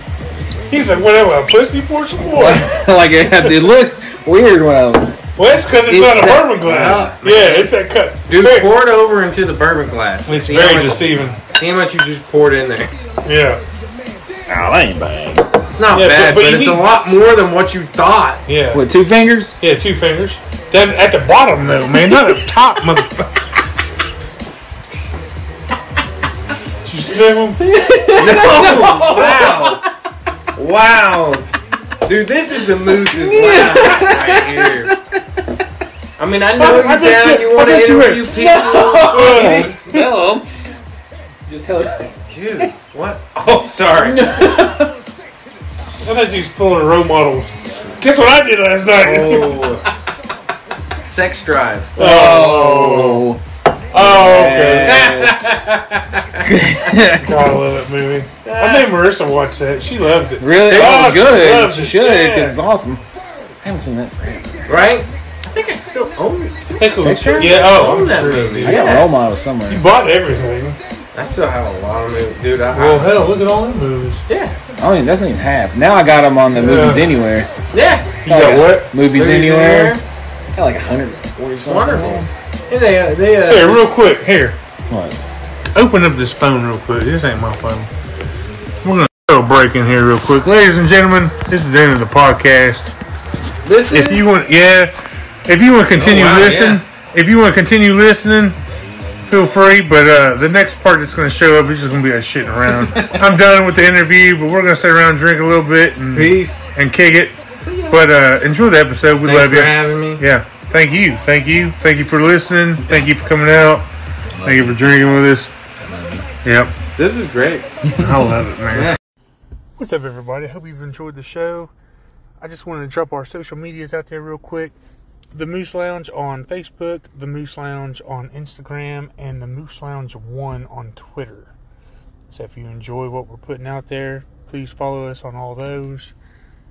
he said, "Whatever, a pussy for some more." like it, it looked weird when I was. Well, that's because it's, It's not a that- bourbon glass. yeah, it's that cut. Dude, Very- pour it over into the bourbon glass. it's see very how much, deceiving. See how much you just poured in there. Yeah, Oh, that ain't bad. Not Yeah, but- but bad, but, you it's need- a lot more than what you thought. yeah, With two fingers? yeah. Two fingers. Then at the bottom though, man, not at the top, motherfucker. Did you see that one? Wow. wow. Dude, this is the moose's laugh right here. I mean, I know I- you I bet down, you- you, I want to bet you interview people. Oh, No. Just held it. Dude, what? Oh, sorry. I thought you was pulling a role models. Guess what I did last night? Oh, Oh. Sex drive. oh, Oh. okay. Yes. God, I love that movie. I made Marissa watch that. She loved it. really? Oh, Oh, she good. loves You it. should, because Yeah. it's awesome. I haven't seen that forever. Right? I think I still own it. too. Pictures? Yeah. I Oh, own that movie. I got role models somewhere. bought everything. I still have a lot of movies. Dude, I Well, hell, look at all them movies. Yeah. I don't even, that's not even half. Now I got them on the movies Yeah. anywhere. Yeah. You Oh, got what? Movies, Movies in anywhere. there. Got like 140 something. Wonderful. And they, uh, they, uh, Here, real quick. Here. What? Open up this phone real quick. This ain't my phone. We're gonna throw a break in here real quick, ladies and gentlemen. This is the end of the podcast. this If you want, yeah, if you want to continue Oh, wow, listening, if you want to continue listening, feel free. But uh, the next part that's gonna show up is just gonna be us shitting around. I'm done with the interview, but we're gonna sit around, drink a little bit, and Peace. and kick it. But uh, enjoy the episode. We Thanks love for you. having me. Yeah. Thank you. Thank you. Thank you for listening. Thank you for coming out. Thank you for drinking with us. Yep. This is great. I love it, man. What's up, everybody? Hope you've enjoyed the show. I just wanted to drop our social medias out there real quick. The Moose Lounge on Facebook, The Moose Lounge on Instagram, and The Moose Lounge 1 on Twitter. So if you enjoy what we're putting out there, please follow us on all those